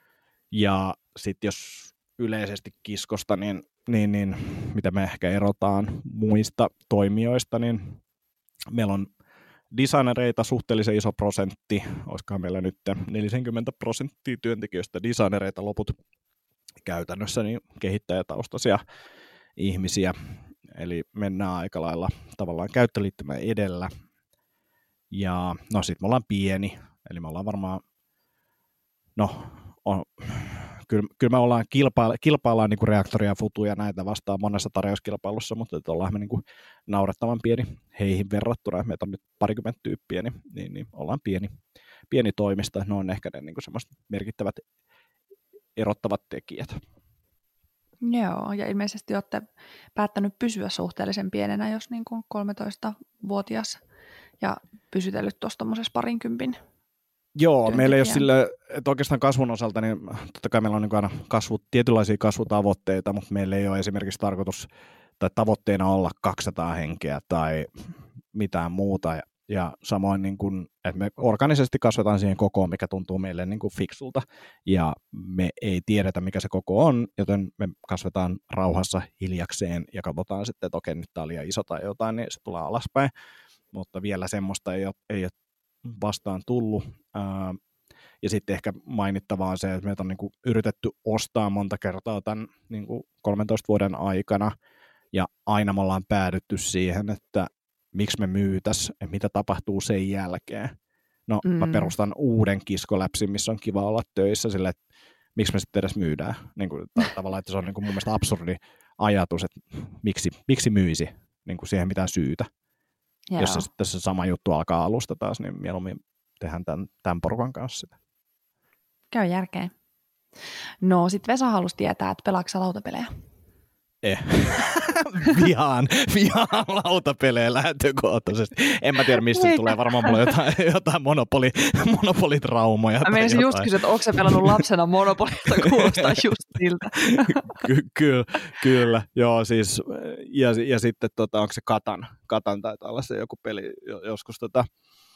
Ja sitten jos yleisesti kiskosta, niin, niin, niin mitä me ehkä erotaan muista toimijoista, niin meillä on designereita suhteellisen iso prosentti, olisikohan meillä nyt 40 prosenttia työntekijöistä designereita, loput käytännössä niin kehittäjätaustaisia ihmisiä, eli mennään aika lailla tavallaan käyttöliittymä edellä. Ja no sitten me ollaan pieni, eli me ollaan varmaan, no on, kyllä, kyllä me ollaan kilpailla, kilpaillaan niin reaktoria, futuja näitä vastaan monessa tarjouskilpailussa, mutta että ollaan me niin kuin naurettavan pieni heihin verrattuna. Meitä on nyt parikymmentä tyyppiä, niin, niin, niin ollaan pieni, pieni toimista. Ne on ehkä ne niin semmoiset merkittävät erottavat tekijät. Joo, ja ilmeisesti olette päättänyt pysyä suhteellisen pienenä, jos niin kuin 13-vuotias ja pysytellyt tuossa tuommoisessa parinkympin Joo, meillä ei ole sille, että oikeastaan kasvun osalta, niin totta kai meillä on niin aina kasvu, tietynlaisia kasvutavoitteita, mutta meillä ei ole esimerkiksi tarkoitus tai tavoitteena olla 200 henkeä tai mitään muuta. Ja, ja samoin, niin kuin, että me organisesti kasvetaan siihen kokoon, mikä tuntuu meille niin kuin fiksulta, ja me ei tiedetä, mikä se koko on, joten me kasvetaan rauhassa hiljakseen ja katsotaan sitten, että okei, nyt tämä on liian iso tai jotain, niin se tulee alaspäin. Mutta vielä semmoista ei ole, ei ole vastaan tullut. ja sitten ehkä mainittavaa on se, että meitä on niin kuin yritetty ostaa monta kertaa tämän niin kuin 13 vuoden aikana, ja aina me ollaan päädytty siihen, että miksi me myytäs, että mitä tapahtuu sen jälkeen. No, mm. mä perustan uuden kiskoläpsin, missä on kiva olla töissä, sille, että miksi me sitten edes myydään. Niin kuin, tavallaan, että se on niin kuin mun mielestä absurdi ajatus, että miksi, miksi myisi niin kuin siihen mitään syytä. Joo. Jos se sitten se sama juttu alkaa alusta taas, niin mieluummin tehdään tämän, tämän porukan kanssa sitä. Käy järkeen. No, sitten Vesa halusi tietää, että pelaatko lautapelejä? Eh. vihaan, vihaan lautapelejä lähtökohtaisesti. En mä tiedä, mistä tulee. Varmaan mulla jotain, jotain monopoli, monopolitraumoja. Mä menisin just kysyä, että onko se pelannut lapsena monopolista, kuulostaa just siltä. Ky- kyllä, kyllä, joo siis, ja, ja sitten tota, onko se Katan, Katan taitaa olla se joku peli joskus tota,